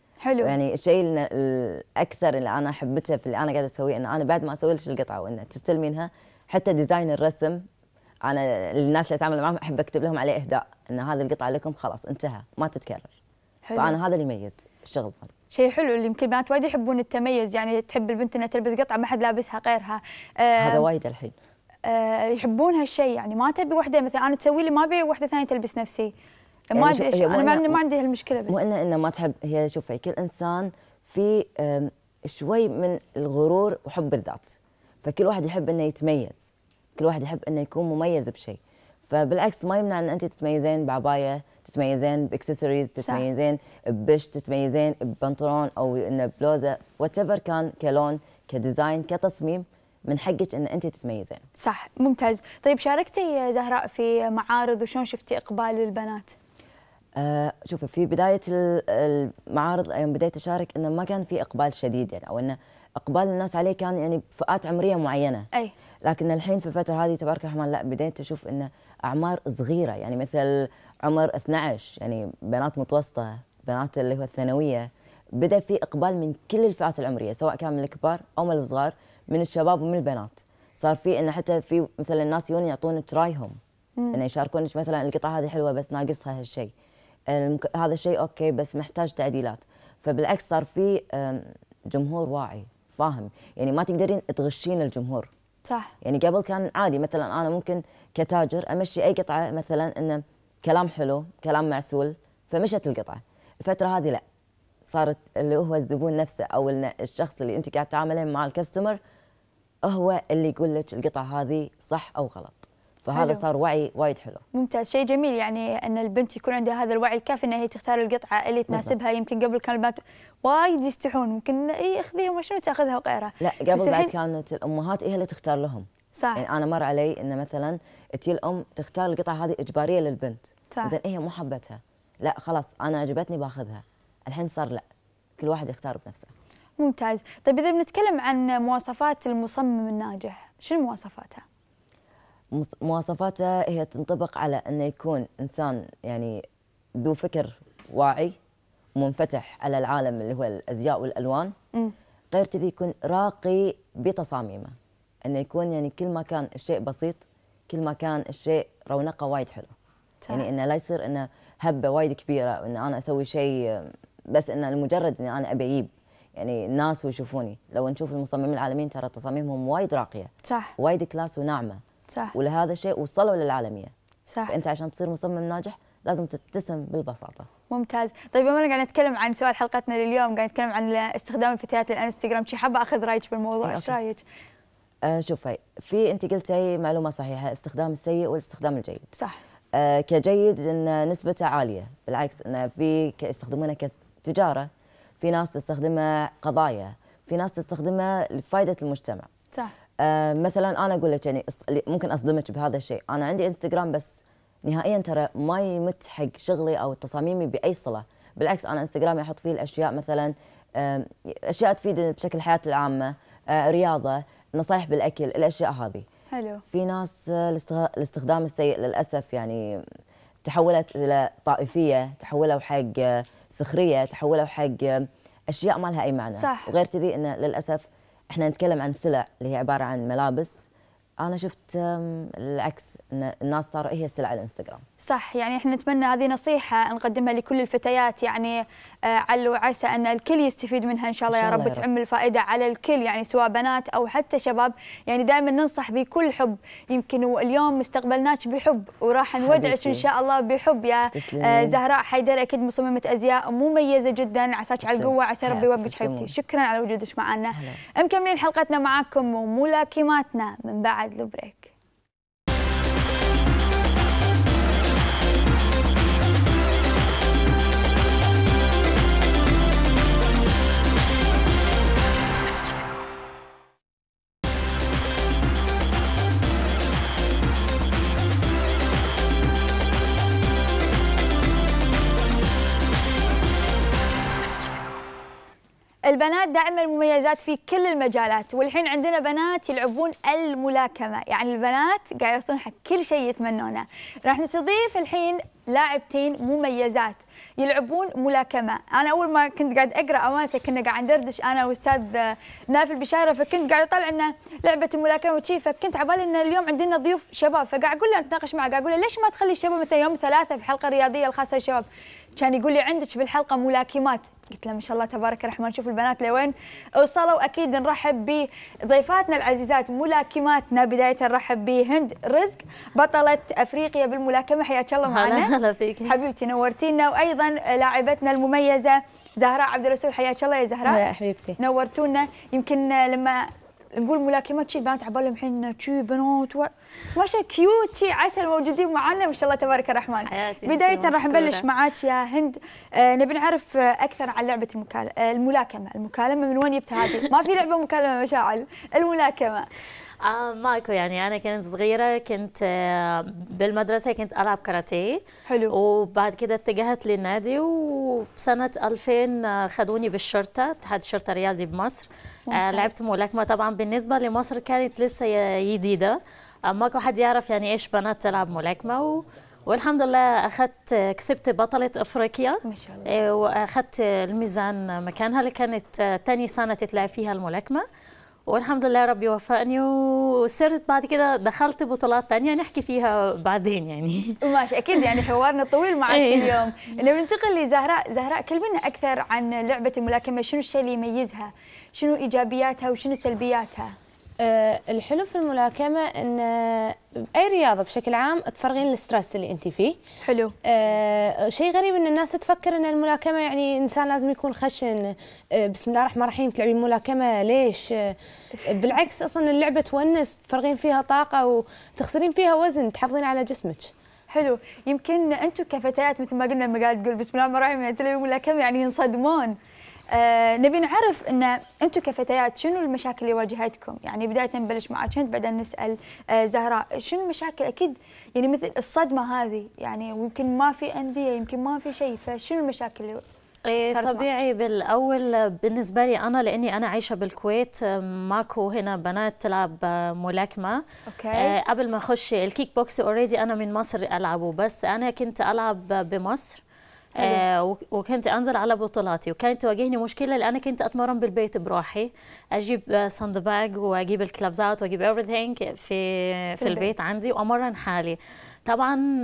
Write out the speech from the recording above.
حلو. يعني الشيء الأكثر اللي أنا حبيته في اللي أنا قاعدة أسويه إن أنا بعد ما أسوي لك القطعة وإن تستلمينها حتى ديزاين الرسم أنا الناس اللي أتعامل معهم أحب أكتب لهم عليه إهداء إن هذه القطعه لكم خلاص انتهى ما تتكرر. حلو. فأنا هذا اللي يميز الشغل مالي. شيء حلو اللي يمكن بنات وايد يحبون التميز يعني تحب البنت إنها تلبس قطعة ما حد لابسها غيرها. آه هذا وايد الحين. آه يحبون هالشيء يعني ما تبي وحدة مثلا أنا تسوي لي ما أبي وحدة ثانية تلبس نفسي. ما يعني ادري إيش مو أنا ما, عندي هالمشكلة بس. مو انه إنه ما تحب هي شوفي كل إنسان في شوي من الغرور وحب الذات. فكل واحد يحب إنه يتميز. كل واحد يحب إنه يكون مميز بشيء فبالعكس ما يمنع إن انت تتميزين بعباية تتميزين بإكسسوارز. تتميزين ببش تتميزين ببنطلون أو انه بلوزة وات كان كلون كديزاين كتصميم من حقك إن انت تتميزين. صح ممتاز. طيب شاركتي يا زهراء في معارض وشلون شفتي إقبال البنات؟ آه شوفي في بداية ال- المعارض يوم بديت أشارك إنه ما كان في إقبال شديد يعني أو إنه إقبال الناس عليه كان يعني فئات عمرية معينة. أي. لكن الحين في الفترة هذه تبارك الرحمن لا بديت أشوف انه أعمار صغيرة يعني مثل عمر 12 يعني بنات متوسطة بنات اللي هو الثانوية بدأ في إقبال من كل الفئات العمرية سواء كان من الكبار أو من الصغار من الشباب ومن البنات. صار في انه حتى في مثلا الناس يجون يعطونك رايهم إنه يشاركونك مثلا القطعة هذه حلوة بس ناقصها هالشيء المك... هذا الشيء أوكي بس محتاج تعديلات. فبالعكس صار في جمهور واعي فاهم. يعني ما تقدرين تغشين الجمهور. صح. يعني قبل كان عادي مثلا أنا ممكن كتاجر أمشي أي قطعة مثلا إنه كلام حلو كلام معسول فمشت القطعة. الفترة هذه لا صارت اللي هو الزبون نفسه أو الشخص اللي أنت قاعد تعاملين مع الكاستمر هو اللي يقول لك القطعة هذه صح أو غلط. فهذا حلو. صار وعي وايد حلو. ممتاز شيء جميل. يعني أن البنت يكون عندها هذا الوعي الكافي انها هي تختار القطعة اللي تناسبها. بالضبط. يمكن قبل كان البنات وايد يستحون ممكن إي خذيها وشنو تأخذها وغيرها. لا قبل بعد كانت الأمهات هي اللي تختار لهم. صح. يعني أنا مر علي إن مثلا تجي الأم تختار القطعة هذه إجبارية للبنت. صح. زين هي مو حبتها. لا خلاص أنا عجبتني باخذها. الحين صار لا كل واحد يختار بنفسه. ممتاز. طيب إذا بنتكلم عن مواصفات المصمم الناجح شنو مواصفاتها؟ مص- مواصفاته هي تنطبق على انه يكون إنسان يعني ذو فكر واعي منفتح على العالم اللي هو الأزياء والألوان. غير كذي يكون راقي بتصاميمه. انه يكون يعني كل ما كان الشيء بسيط كل ما كان الشيء رونقه وايد حلو. صح. يعني إنه لا يصير إنه هبة وايد كبيرة وإن أنا أسوي شيء بس إنه لمجرد إني أنا أبي أجيب. يعني الناس ويشوفوني. لو نشوف المصممين العالميين ترى تصاميمهم وايد راقية. صح. وايد كلاس وناعمة. صح. ولهذا الشيء وصلوا للعالمية. صح. فأنت عشان تصير مصمم ناجح لازم تتسم بالبساطة. ممتاز. طيب بما قاعد نتكلم عن سؤال حلقتنا لليوم قاعد نتكلم عن استخدام الفتيات للإنستغرام. شي حابة أخذ رأيك بالموضوع؟ إيش. رأيك؟ آه شوفي في أنت قلتي معلومة صحيحة استخدام السيء والاستخدام الجيد. صح. آه كجيد إن نسبته عالية بالعكس انه في يستخدمونه كتجارة في ناس تستخدمه قضايا في ناس تستخدمه لفائده المجتمع. صح. آه مثلا أنا أقول لك يعني ممكن أصدمك بهذا الشيء. أنا عندي إنستغرام بس نهائيا ترى ما يمت حق شغلي أو تصاميمي بأي صلة. بالعكس أنا إنستغرامي أحط فيه الأشياء مثلا أشياء تفيد بشكل الحياة العامة آه، رياضة نصايح بالأكل الأشياء هذه. حلو. في ناس آه، الاستخدام السيء للأسف يعني تحولت إلى طائفية تحولوا حق سخرية تحولوا حق أشياء ما لها أي معنى. صح. وغير كذي إنه للأسف إحنا نتكلم عن سلع اللي هي عبارة عن ملابس. أنا شفت العكس الناس صاروا هي السلعه الإنستغرام. صح يعني إحنا نتمنى هذه نصيحة نقدمها لكل الفتيات يعني آه، على وعسى أن الكل يستفيد منها إن شاء الله إن يا شاء رب الله يا رب. تعم الفائدة على الكل يعني سواء بنات أو حتى شباب يعني دائما ننصح بكل حب يمكن اليوم استقبلناك بحب وراح نودعك. إن شاء الله بحب يا تسلمين. آه، زهراء حيدر أكيد مصممة أزياء مميزة جدا عساك على. القوة عسى ربي يوفقك. حبيبتي شكرا على وجودك معنا. مكملين حلقتنا معاكم وملاكماتنا من بعد البريك البنات دائما مميزات في كل المجالات والحين عندنا بنات يلعبون الملاكمة يعني البنات قاعد يوصلون كل شيء يتمنونه. راح نستضيف الحين لاعبتين مميزات. يلعبون ملاكمة. أنا أول ما كنت قاعد أقرأ أمانة كنا قاعد ندردش أنا وأستاذ نايف البشارة فكنت قاعد أطلع لنا لعبة الملاكمة وشي فكنت عبالي إن اليوم عندنا ضيوف شباب. فقاعد أقول له نتناقش معه قاعد أقول له ليش ما تخلي الشباب مثلا يوم ثلاثة في حلقة رياضية الخاصة للشباب كان يقول لي عندك بالحلقة ملاكمات. قلت له ما شاء الله تبارك الرحمن نشوف البنات لوين وصلوا. أكيد نرحب بضيفاتنا العزيزات ملاكماتنا. بداية نرحب بهند رزق بطلة أفريقيا بالملاكمة. حياك الله معنا. هلا فيك. حبيبتي نورتينا. وأيضا لاعبتنا المميزة زهراء عبد الرسول. حياك الله يا زهراء. هلا حبيبتي نورتونا. يمكن لما نقول ملاكمات شي البنات عبالهم الحين شي بنات و... ما شاء كيوت شي عسل موجودين معنا ما شاء الله تبارك الرحمن. حياتي بداية أنتي راح. نبلش معاك يا هند. آه نبي نعرف آه أكثر عن لعبة المكال... آه الملاكمة. المكالمة من وين جبتها هذه؟ ما في لعبة مكالمة مشاعل. الملاكمة. آه ماكو يعني أنا كنت صغيرة كنت آه بالمدرسة كنت ألعب كاراتيه. حلو. وبعد كده اتجهت للنادي وبسنه 2000 خدوني بالشرطة اتحاد الشرطة الرياضي بمصر. آه. لعبت ملاكمة طبعا. بالنسبة لمصر كانت لسه جديدة. آه ماكو حد يعرف يعني إيش بنات تلعب ملاكمة. و والحمد لله أخذت كسبت بطلة أفريقيا. ما شاء الله. وأخذت الميزان مكانها اللي كانت آه، تاني سنة تتلعب فيها الملاكمة. والحمد لله ربي وفقني وصرت بعد كده دخلت بطولات تانية نحكي فيها بعدين يعني. ماشي أكيد يعني حوارنا طويل معك إيه. اليوم. نبي ننتقل لزهراء. زهراء كلمينا أكثر عن لعبة الملاكمة شنو الشيء اللي يميزها؟ شنو إيجابياتها وشنو سلبياتها؟ الحلو في الملاكمة إن آه، بأي رياضة بشكل عام تفرغين الستريس اللي انت فيه. حلو. أه شيء غريب إن الناس تفكر إن الملاكمة يعني إنسان لازم يكون خشن. أه بسم الله الرحمن الرحيم تلعبين ملاكمة ليش؟ أه بالعكس أصلا اللعبة تونس تفرغين فيها طاقة وتخسرين فيها وزن تحافظين على جسمك. حلو. يمكن أنتم كفتيات مثل ما قلنا لما قاعد تقول بسم الله الرحمن الرحيم تلعبون ملاكمة يعني ينصدمون. آه نبي نعرف إن أنتم كفتيات شنو المشاكل اللي واجهتكم؟ يعني بداية نبلش معك انت بعدين نسأل آه زهراء شنو المشاكل؟ أكيد يعني مثل الصدمة هذه يعني ويمكن ما في أندية يمكن ما في شيء فشنو المشاكل اللي إيه؟ طبيعي بالأول بالنسبة لي أنا لأني أنا عايشة بالكويت ماكو هنا بنات تلعب ملاكمة. أوكي. آه، قبل ما أخش الكيك بوكس اوريدي أنا من مصر العبه بس أنا كنت ألعب بمصر. آه وك- وكنت أنزل على بطولاتي وكانت تواجهني مشكلة لأن كنت أتمرن بالبيت بروحي أجيب ساند باج وأجيب الكلافزات وأجيب everything في في البيت. البيت عندي وأمرن حالي. طبعا